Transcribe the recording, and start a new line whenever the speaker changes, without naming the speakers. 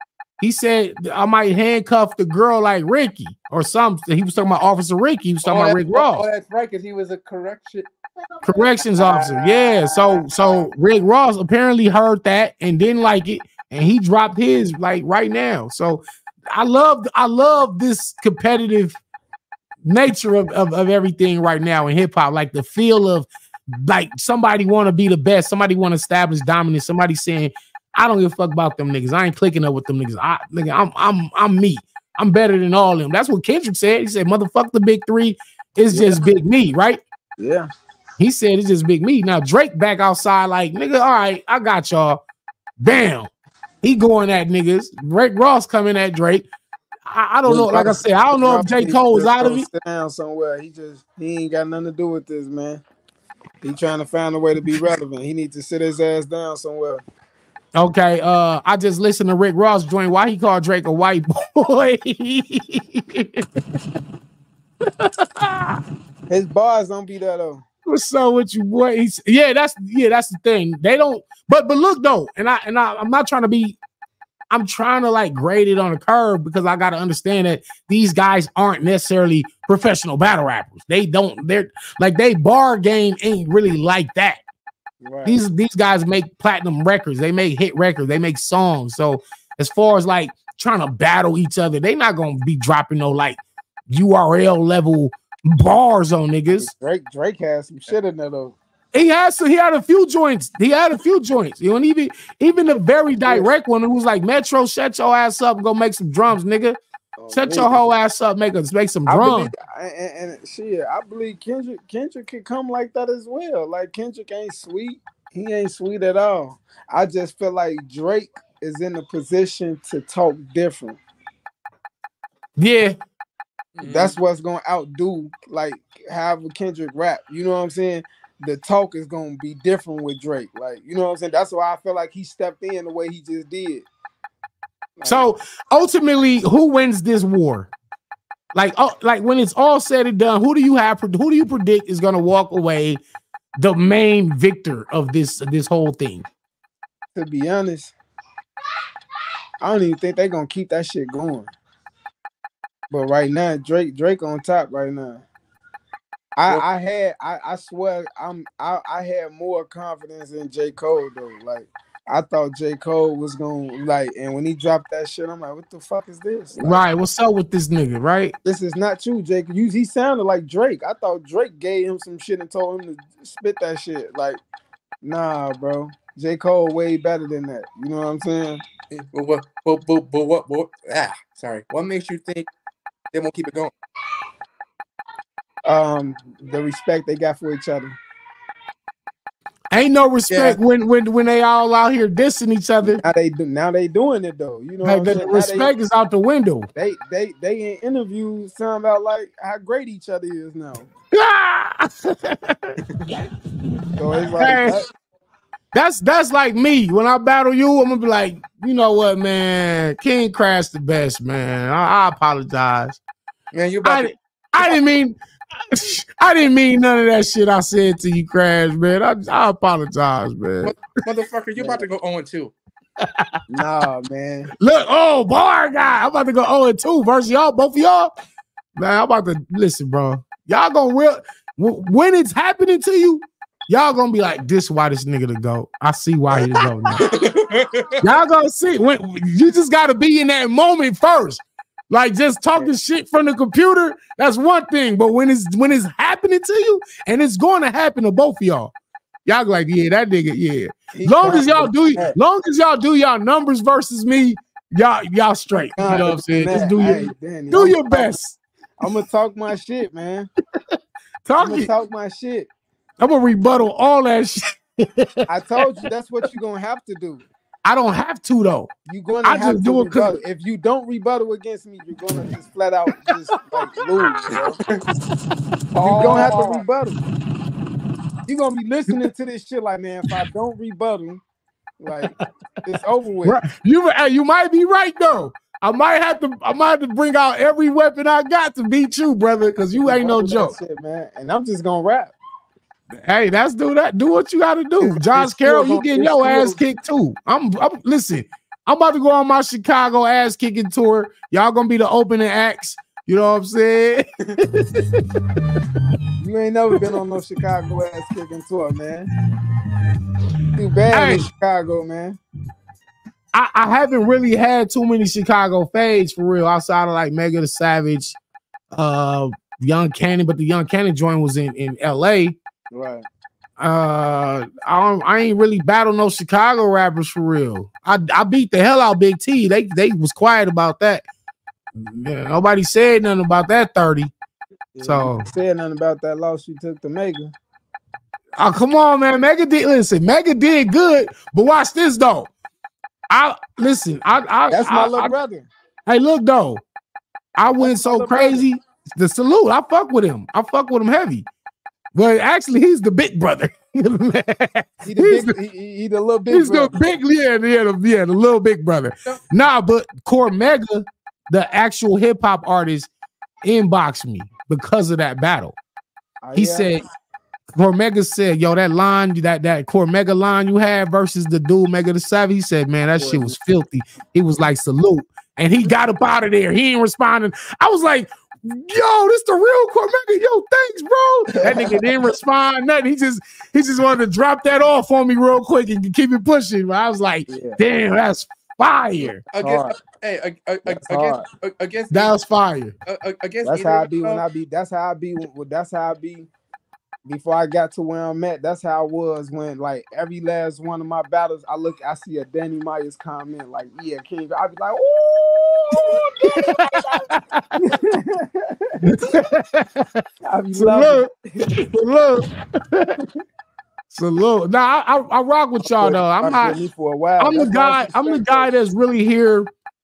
He said I might handcuff the girl like Ricky or something. He was talking about Officer Ricky. He was talking
Oh,
about Rick Ross.
Oh, that's right, because he was a correction.
corrections officer. Yeah. So so Rick Ross apparently heard that and didn't like it, and he dropped his like right now. So I love I love this competitive nature of, of, of everything right now in hip hop, like the feel of like somebody want to be the best, somebody want to establish dominance, somebody saying, I don't give a fuck about them niggas. I ain't clicking up with them niggas. I nigga, I'm I'm I'm me. I'm better than all of them. That's what Kendrick said. He said, motherfuck the big three. It's just big me, right?
Yeah.
He said it's just big me. Now Drake back outside like nigga. All right, I got y'all. Damn, he going at niggas. Rick Ross coming at Drake. I, I don't know. Like I said, I don't know if J Cole is out of it.
Down somewhere. He just he ain't got nothing to do with this, man. He trying to find a way to be relevant. He needs to sit his ass down somewhere.
Okay, uh, I just listened to Rick Ross join. Why he called Drake a white boy?
His bars don't be that though.
What's up with you, boy? He's, yeah, that's yeah, that's the thing. They don't, but but look though, and I and I, I'm not trying to be. I'm trying to like grade it on a curve because I got to understand that these guys aren't necessarily professional battle rappers. They don't. They're like they bar game ain't really like that.
Right.
These these guys make platinum records. They make hit records. They make songs. So as far as like trying to battle each other, they not gonna be dropping no like URL level bars on niggas.
Drake Drake has some shit in there though.
He has to, he had a few joints. He had a few joints. You know, and even even the very direct one, it was like Metro, shut your ass up and go make some drums, nigga. Oh, Shut your whole ass up, make us make some
I
drums.
believe, and, and shit, I believe Kendrick Kendrick could come like that as well. Like Kendrick ain't sweet. He ain't sweet at all. I just feel like Drake is in a position to talk different.
Yeah,
That's mm-hmm. what's gonna outdo like have a Kendrick rap. You know what I'm saying? The talk is gonna be different with Drake. Like, you know what I'm saying? That's why I feel like he stepped in the way he just did.
So ultimately, who wins this war? Like, oh, like when it's all said and done, who do you have? Who do you predict is going to walk away the main victor of this this whole thing?
To be honest, I don't even think they're gonna keep that shit going. But right now, Drake Drake on top right now. I, I had I, I swear I'm I, I had more confidence in J. Cole though. Like I thought J. Cole was gonna like and when he dropped that shit, I'm like, what the fuck is this? Like,
Right. What's up with this nigga? Right.
This is not true, Jake. You, he sounded like Drake. I thought Drake gave him some shit and told him to spit that shit. Like, nah, bro. J. Cole way better than that. You know what I'm saying?
But what? But, but, but what? What? Ah, sorry. What makes you think they won't keep it going?
Um, the respect they got for each other.
Ain't no respect when when when they all out here dissing each other.
Now they do, now they doing it though. You know,
Like,
what
the? Respect is out the window.
They, they they they in interviews talking about like how great each other is now. So it's like
Hey.
that-
That's that's like me. When I battle you, I'm gonna be like, you know what, man? King Crash the best, man. I, I apologize.
Man, you
I,
about to,
I didn't mean I didn't mean none of that shit I said to you, Crash, man. I, I apologize, man.
motherfucker, you about to go 0 2.
nah, man.
Look, oh bar guy, I'm about to go 0 and 2 versus y'all, both of y'all. Man, I'm about to listen, bro. Y'all gonna real when it's happening to you, y'all gonna be like, this why this nigga to go. I see why he to go now. y'all gonna see when you just gotta be in that moment first. Like just talking shit from the computer, that's one thing. But when it's when it's happening to you, and it's going to happen to both of y'all, y'all like, yeah, that nigga, yeah. Long as y'all do, long as y'all do y'all numbers versus me, y'all y'all straight. You know what I'm saying? Just do your
Danny,
do your best.
I'm gonna talk my shit, man.
Talk
I'm talk my shit.
I'm gonna rebuttal all that shit.
I told you that's what you're gonna have to do.
I don't have to though.
You're gonna
I
have
just
to
do it 'cause-
rebuttal. If you don't rebuttal against me, you're gonna just flat out just like lose, bro. You're gonna have to oh. rebuttal. You're gonna be listening to this shit like, man, if I don't rebuttal, like it's over with.
Right. You you might be right though. I might have to I might have to bring out every weapon I got to beat you, brother, because you ain't no joke.
shit, man. And I'm just gonna rap.
Hey, that's do that. Do what you got to do. Josh Carroll, you getting your ass kicked too. I'm, I'm listen. I'm about to go on my Chicago ass kicking tour. Y'all gonna be the opening acts. You know what I'm saying?
You ain't never been on no Chicago ass kicking tour, man. Too bad in Chicago, man.
I, I haven't really had too many Chicago fades for real, outside of like Mega the Savage, uh, Young Cannon, but the Young Cannon joint was in in LA.
Right.
Uh, I don't, I ain't really battle no Chicago rappers for real. I I beat the hell out Big T. They they was quiet about that. Yeah, nobody said nothing about that thirty. So
said nothing about that loss you took to Mega.
Oh, come on, man. Mega did listen, Mega did good, but watch this though. I listen, I I
That's my little
I-
brother.
Hey, look though, I went so
brother.
crazy. The salute, I fuck with him. I fuck with him heavy. But actually, he's the big brother.
He the
He's
big, he, he, he the little big
he's
brother.
the big, yeah, yeah, the, yeah, the little big brother. Nah, but Cormega, the actual hip hop artist, inboxed me because of that battle.
Oh,
He
yeah?
said, Cormega said, yo, that line, that that Cormega line you had versus the dude Mega the Savage, he said, man, that shit was filthy. He was like, salute. And he got up out of there. He ain't responding. I was like, yo, this the real Core Mega. Yo, thanks, bro. That nigga didn't respond, nothing. He just he just wanted to drop that off on me real quick and keep it pushing. But I was like,
Yeah.
damn, that's fire.
Against, hey, ag- ag-
That's
against, ag- against,
That was fire.
against
That's how I be when I be. That's how I be. when- That's how I be. Before I got to where I'm at, that's how I was when like every last one of my battles, I look, I see a Danny Myers comment like, "Yeah, King." I be like, "Ooh!" I be loving
Salute. Salute. Salute. Nah, I, I, I rock with y'all though. I'm not.
for a while.
I'm the
That's why I
guy. I'm the guy that's really here